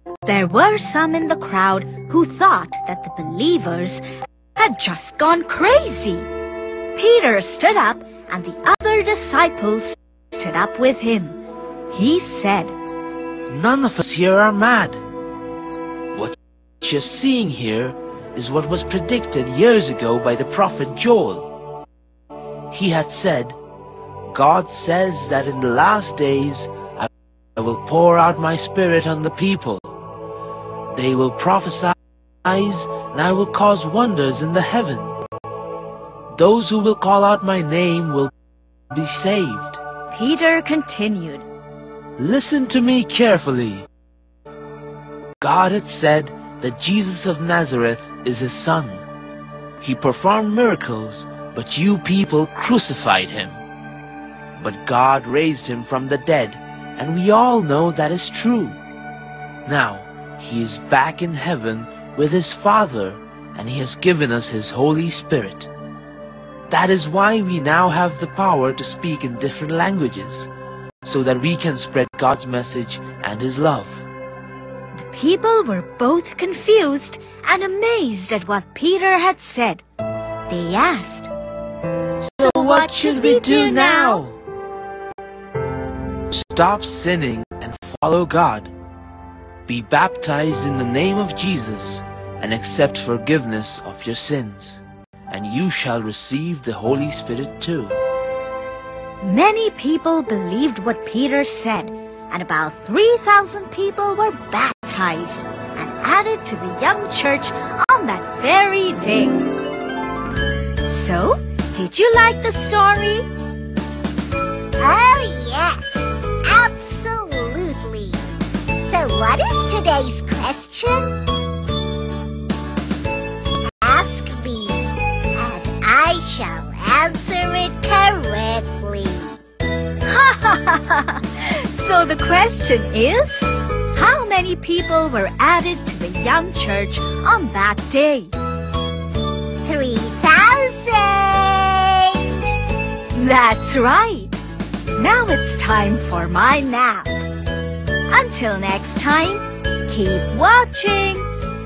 there were some in the crowd who thought that the believers had just gone crazy. Peter stood up and the other disciples stood up with him. He said, None of us here are mad. What you're seeing here is what was predicted years ago by the prophet Joel. He had said, God says that in the last days I will pour out my spirit on the people. They will prophesy, and I will cause wonders in the heaven. Those who will call out my name will be saved. Peter continued, Listen to me carefully. God had said that Jesus of Nazareth is his son. He performed miracles, but you people crucified him. But God raised him from the dead, and we all know that is true. Now, he is back in heaven with his Father, and he has given us his Holy Spirit. That is why we now have the power to speak in different languages, so that we can spread God's message and his love. The people were both confused and amazed at what Peter had said. They asked, So what should we do now? Stop sinning and follow God. Be baptized in the name of Jesus and accept forgiveness of your sins, and you shall receive the Holy Spirit too. Many people believed what Peter said, and about 3,000 people were baptized and added to the young church on that very day. So, did you like the story? Oh, yes, absolutely. So, what is today's question? So the question is, how many people were added to the young church on that day? 3,000! That's right. Now it's time for my nap. Until next time, keep watching.